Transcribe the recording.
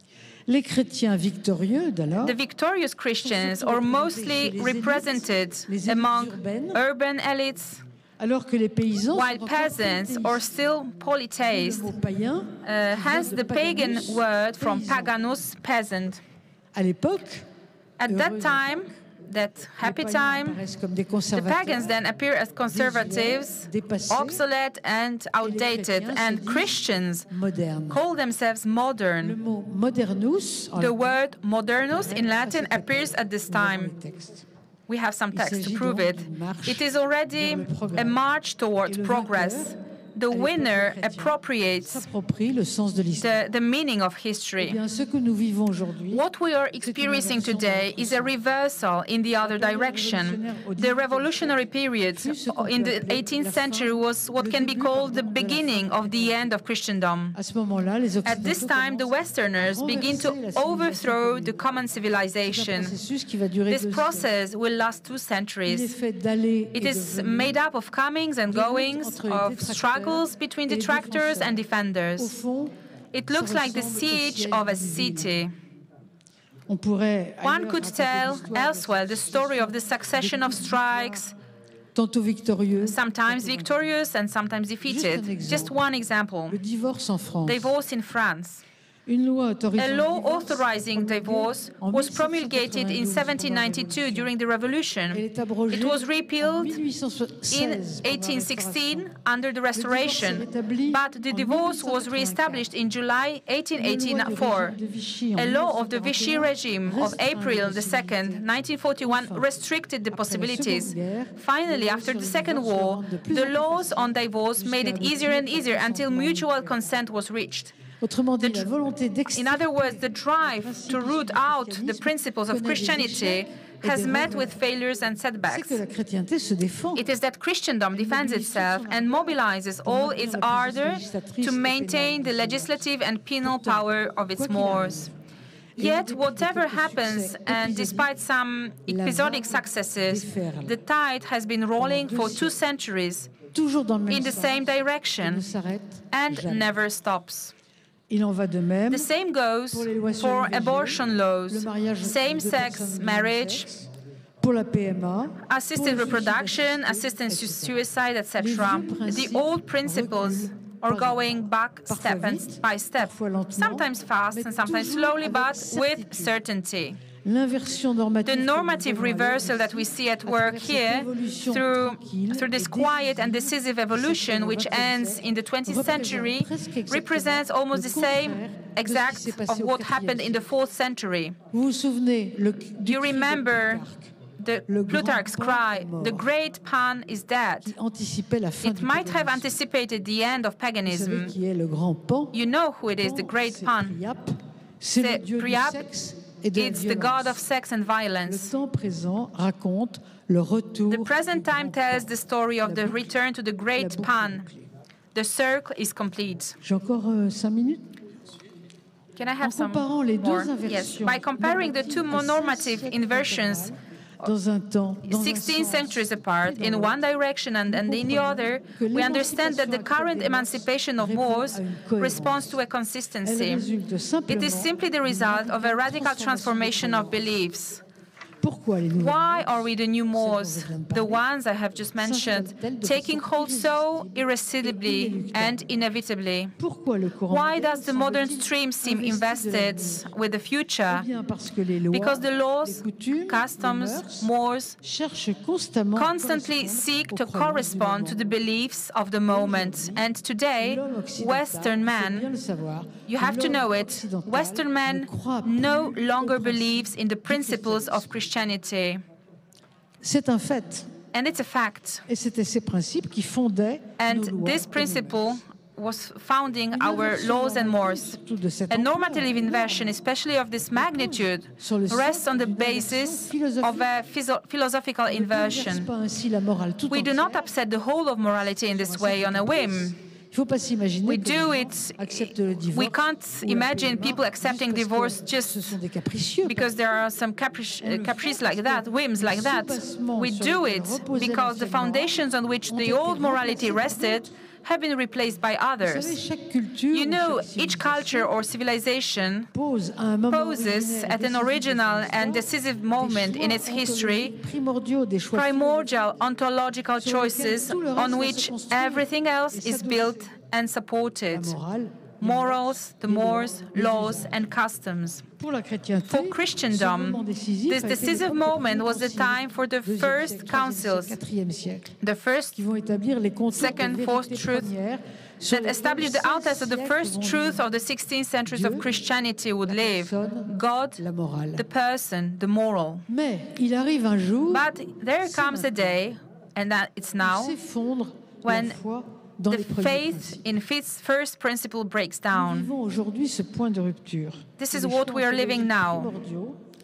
Les chrétiens victorieux, d'alors, The victorious Christians are mostly represented among urban elites, alors que les paysans while peasants are still Le polytheists. mot païen, Uh, hence the pagan word from paganus, peasant. à l'époque, At that time, that happy time, apparaissent comme des the pagans then appear as conservatives, obsolete and outdated, and Christians call themselves modern. modernus, The word modernus in Latin appears at this time. We have some text to prove it. It is already vers le progrès. a march towards progress. Vainqueur, The winner appropriates le sens de the, the meaning of Eh history. bien, ce que nous What we are experiencing today is a reversal in the other direction. The revolutionary period in the 18th century was what can be called the beginning of the end of Christendom. à ce moment-là, les At this time, the Westerners begin to overthrow the common civilization. processus qui va durer This process will last two centuries. fait d'aller It et de is venir. made up of comings and goings, of struggles between detractors and defenders. It looks like the siege of a city. One could tell elsewhere the story of the succession of strikes, sometimes victorious and sometimes defeated. Just one example Le divorce en France. divorce in France. Une loi autorisant A law authorizing divorce was promulgated in 1792 1792 during the Revolution. Elle est abrogée It was repealed in 1816 under the Restoration, but the divorce was re-established in July Une loi du 1884. régime de Vichy en A law of the Vichy regime of April les the 2nd, 1941, restricted the possibilities. Finally, after the Second War, rendent de plus the laws on divorce made it easier and easier until mutual consent was reached. Autrement dit, la volonté In other words, the drive to root out the principles of Christianity has met with failures and setbacks. que la chrétienté se défend. It is that Christendom defends itself and mobilizes all its ardor to maintain the legislative and penal power of its mores. Yet, whatever happens, and despite some episodic successes, the tide has been rolling for two centuries Toujours dans le même in the same direction and never stops. Il en va de même The same goes pour les lois sur for abortion le laws, mariage same-sex marriage, pour la PMA, assisted reproduction, assisted suicide, etc. The old principles are going back step and by step, sometimes fast and sometimes slowly, but with certainty. The normative reversal that we see at work here through, through this quiet and décisive, evolution, which ends in the 20th century, represents almost the same contraire de ce qui exact of what happened in the 4th century. Vous vous souvenez le, du You remember the Plutarch's cry, the great Pan is dead. qui anticipait la fin It might have anticipated the end of paganism. qui est le grand Pan You know who it is, the great Pan. C'est C'est le dieu Priape, et de la It's the god of sex and Le violence. temps présent raconte le retour The present time tells the story of the return to the great Pan. The circle is complete. J'ai encore euh, cinq minutes Can I have En some comparant les deux more? Yes. By comparing the two normative inversions dans un temps, dans 16 centuries apart, in one direction and, and in the other, we understand that the current emancipation of mores répond à une cohérence. responds to a consistency. It is simply the result of a radical transformation of beliefs. Pourquoi les nouvelles Why are we the new mores, je viens de the ones I have just mentioned, taking hold so irresistibly and inevitably? Pourquoi le courant Why does the modern stream seem invested with the future? Bien, parce que les lois, Because the laws, customs, mores cherchent constamment à constantly seek to correspond to the beliefs of the moment. And today, Western bien man—you have to know it, Western man no longer believes in the principles of christianisme. Christianity. C'est un fait. And it's a fact. Et c'était ces principes qui fondaient And nos lois this et nos principle was founding Une our inversion laws and mores. surtout de cette A normative inversion, especially of this magnitude, rests on the basis of a philosophical inversion. We do not upset the whole of morality in this way on a whim. Il faut pas s'imaginer We do it, acceptent le divorce we can't imagine people accepting divorce just ce sont des capricieux. because there are some caprice, uh, caprices like that, whims like that. We do it because the foundations on which the old morality rested have been replaced by others. You know, each culture or civilization pose à un moment poses at an original and decisive moment in its history ontologiques primordiaux, des choix primordial ontological choices tout le reste on which everything else is built and supported. Morals, the mores, laws, and customs. Pour la chrétienté, For Christendom, this decisive moment was the time for the first councils, siècle, quatrième siècle, the first qui vont établir les contours Second, fourth truth that established the outlets of the first truth of the 16th centuries of Christianity would live. God, the person, the moral. Mais il arrive un jour But there comes a day, and that it's now, when dans the les premiers faith principes. in its first principle breaks Nous down. vivons aujourd'hui ce point de rupture. This is les what choix we are living now. primordiaux